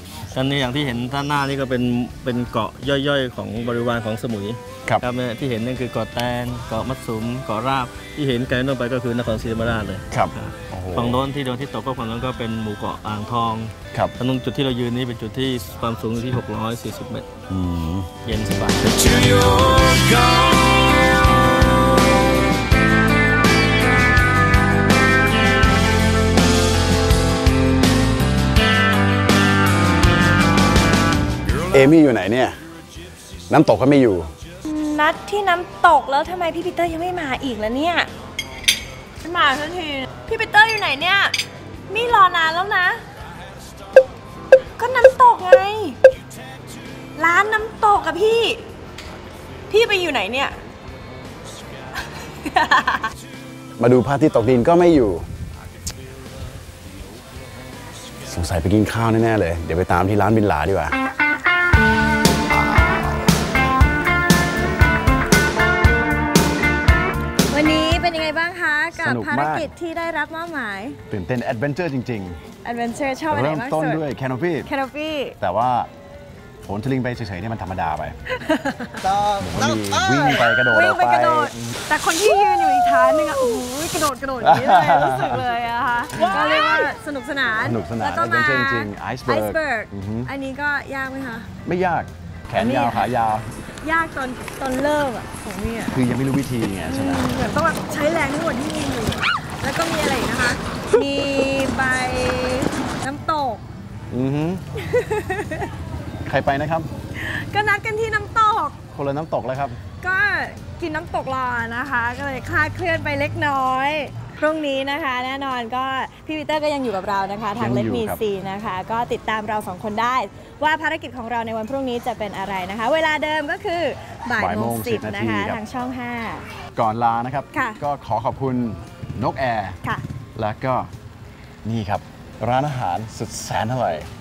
โอ้โหสอันนี้อย่างที่เห็นด้านหน้านี่ก็เป็นเป็นเกาะย่อยๆ ของบริวารของสมุยครับเนี่ยที่เห็นนี่คือเกาะแตนเกาะมัดสุมเกาะราบที่เห็นไกลโน้นไปก็คือนครศรีธรรมราชเลยครับอ่าโอ้โหฝั่งโน้นที่โดนที่ตกก็ฝั่งโน้นก็เป็นหมู่เกาะอ่างทองครับตรงจุดที่เรายืนนี่เป็นจุดที่ความสูงอยู่ที่ 640 เมตรอืมเย็นสบาย เอมี่อยู่ไหนเนี่ย น้ำตกก็ไม่อยู่ นัดที่น้ำตกแล้วทำไมพี่ปีเตอร์ยังไม่มาอีกแล้วเนี่ยไม่มาสักที พี่ปีเตอร์อยู่ไหนเนี่ย มี่รอนานแล้วนะ ก็น้ำตกไง ร้านน้ำตกกับพี่ พี่ไปอยู่ไหนเนี่ย มาดูพระอาทิตย์ตกดินก็ไม่อยู่ สงสัยไปกินข้าวแน่ ๆ เลย เดี๋ยวไปตามที่ร้านบินหลาดีกว่า สนุกมากภารกิจที่ได้รับมอบหมายตื่นเต้นแอดเวนเจอร์จริง แอดเวนเจอร์ชอบๆ อะไรเริ่มมากต้นสุดด้วยแคนโนพีแคโนปี้แต่ว่าโหนสลิงไปเฉยๆเนี่ยมันธรรมดาไปต้องวิ่งไปกระโดดวิ่งออกไป ไปกระโดด แต่คนที่ยืนอยู่อีกท้ายนึงอะโอ้โหกระโดดกระโดดอย่างนี้เลยรู้สึกเลยอะค่ะก็เรียกว่าสนุกสนานสนุกสนานแล้วก็มา adventure จริงๆ Iceberg ไอซ์เบิร์กอือฮึ อันนี้ก็ยากไหมคะ ไม่ยากแขนยาวขายาว ยากตอนตอนเริ่มอะของมี่อะคือยังไม่รู้วิธีไงใช่ไหมเหมือนต้องแบบใช้แรงทั้งหมดที่มีอยู่แล้วก็มีอะไรอีกนะคะ มีใบน้ำตก อือฮึใครไปนะครับ ก็นัดกันที่น้ำตก คนละน้ำตกแล้วครับ ก็กินน้ำตกรอนะคะ ก็เลยคลาดเคลื่อนไปเล็กน้อย พรุ่งนี้นะคะ แน่นอนก็พี่ปีเตอร์ก็ยังอยู่กับเรานะคะ ทางยังเล็อยู่มีครับ ซีนะคะ ก็ติดตามเราสองคนได้ ว่าภารกิจของเราในวันพรุ่งนี้จะเป็นอะไรนะคะ เวลาเดิมก็คือบ่ายบ่ายโมโมงงสิบ10นะคะนาทีครับทางช่อง ก่อนลานะครับ ค่ะ ก็ขอขอบคุณนกแอร์ 5 ค่ะ แล้วก็นี่ครับ ร้านอาหารสุดแสนอร่อย